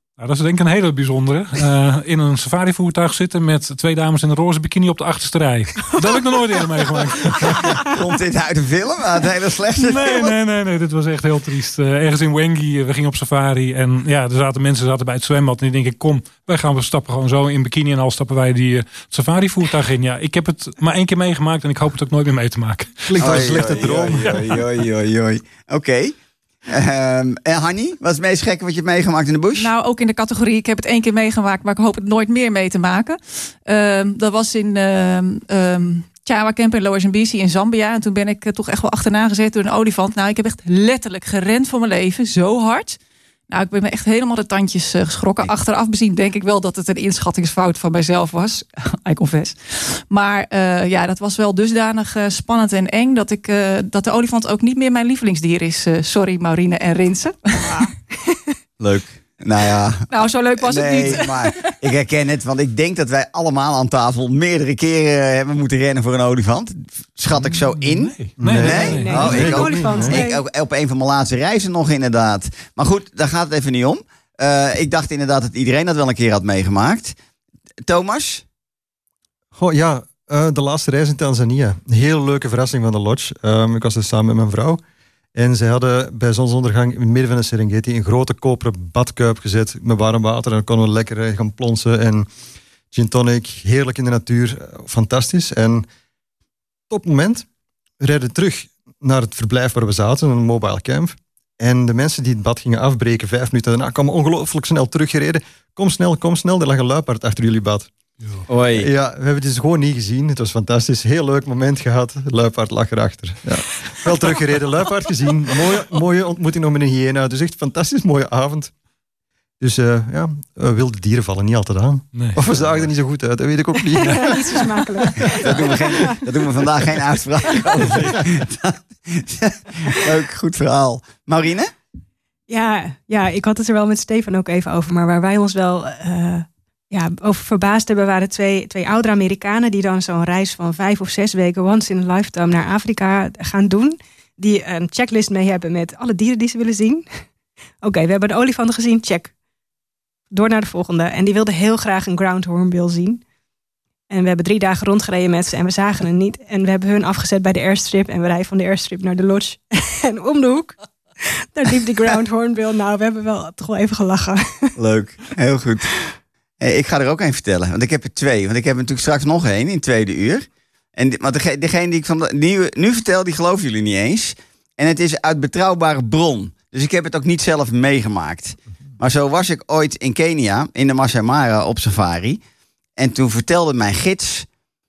Nou, dat is denk ik een hele bijzondere. Eh, in een safari-voertuig zitten met twee dames in een roze bikini op de achterste rij. Dat heb ik nog nooit eerder meegemaakt. Komt dit uit een film? Uit een hele slechte Nee, film? nee, nee, nee, dit was echt heel triest. Eh, ergens in Wengi, eh, we gingen op safari. En ja, er zaten mensen zaten bij het zwembad. En die denk ik, kom, wij gaan we stappen gewoon zo in bikini. En al stappen wij die eh, safari-voertuig in. Ja, ik heb het maar één keer meegemaakt. En ik hoop het ook nooit meer mee te maken. Klinkt als een Oei, slechte oei, droom. oei, oei, Oké. Ehm, en Hanny, wat is het meest gekke wat je hebt meegemaakt in de bush? Nou, ook in de categorie, ik heb het één keer meegemaakt, maar ik hoop het nooit meer mee te maken. Ehm, dat was in ehm ehm, Chawa Camp in Lower in Zambia. En toen ben ik eh, toch echt wel achterna gezet door een olifant. Nou, ik heb echt letterlijk gerend voor mijn leven, zo hard. Nou, ik ben me echt helemaal de tandjes eh, geschrokken. Achteraf bezien denk ik wel dat het een inschattingsfout van mijzelf was. I confess. Maar eh, ja, dat was wel dusdanig eh, spannend en eng... Dat, ik, dat de olifant ook niet meer mijn lievelingsdier is. Sorry, Maurine en Rinsen. Leuk. Nou ja, Nou, zo leuk was nee, het niet. maar ik herken het, want ik denk dat wij allemaal aan tafel meerdere keren hebben moeten rennen voor een olifant. Schat ik zo in? Nee, Nee? nee, nee, Oh, ik olifant. Ik ook op een van mijn laatste reizen nog inderdaad. Maar goed, daar gaat het even niet om. Eh, ik dacht inderdaad dat iedereen dat wel een keer had meegemaakt. Thomas? Goh, ja, eh, de laatste reis in Tanzania. Heel leuke verrassing van de lodge. Ehm, ik was er samen met mijn vrouw. En ze hadden bij zonsondergang in het midden van de Serengeti een grote koperen badkuip gezet met warm water. En dan konden we lekker eh, gaan plonsen en gin tonic. Heerlijk in de natuur. Eh, Fantastisch. En top moment. Rijden terug naar het verblijf waar we zaten, een mobile camp. En de mensen die het bad gingen afbreken, vijf minuten daarna, kwamen ongelooflijk snel teruggereden. Kom snel, kom snel, er lag een luipaard achter jullie bad. Ja, we hebben het dus gewoon niet gezien. Het was fantastisch. Heel leuk moment gehad. Luipaard lag erachter. Ja. Wel teruggereden, luipaard gezien. Mooie, mooie ontmoeting nog met een hyena. Dus echt fantastisch mooie avond. Dus eh, ja, eh, wilde dieren vallen niet altijd aan. Nee. Of we zagen er niet zo goed uit, dat weet ik ook niet. Niet zo smakelijk. Daar doen we, geen, daar doen we vandaag geen uitspraak over. Leuk, goed verhaal. Maurine? Ja, ja, ik had het er wel met Stefan ook even over. Maar waar wij ons wel eh, ja, over verbaasd hebben, waren twee, twee oudere Amerikanen die dan zo'n reis van vijf of zes weken once in a lifetime naar Afrika gaan doen. Die een checklist mee hebben met alle dieren die ze willen zien. Oké, we hebben de olifanten gezien, check. Door naar de volgende. En die wilde heel graag een ground hornbill zien. En we hebben drie dagen rondgereden met ze en we zagen hem niet. En we hebben hun afgezet bij de airstrip. En we rijden van de airstrip naar de lodge. en om de hoek, daar liep die ground hornbill. Nou, we hebben wel toch wel even gelachen. Leuk, heel goed. Hey, ik ga er ook een vertellen, want ik heb er twee. Want ik heb er natuurlijk straks nog één in tweede uur. En, dege- degene die ik van de, nu, nu vertel, die geloven jullie niet eens. En het is uit betrouwbare bron. Dus ik heb het ook niet zelf meegemaakt. Maar zo was ik ooit in Kenia, in de Masai Mara op safari. En toen vertelde mijn gids...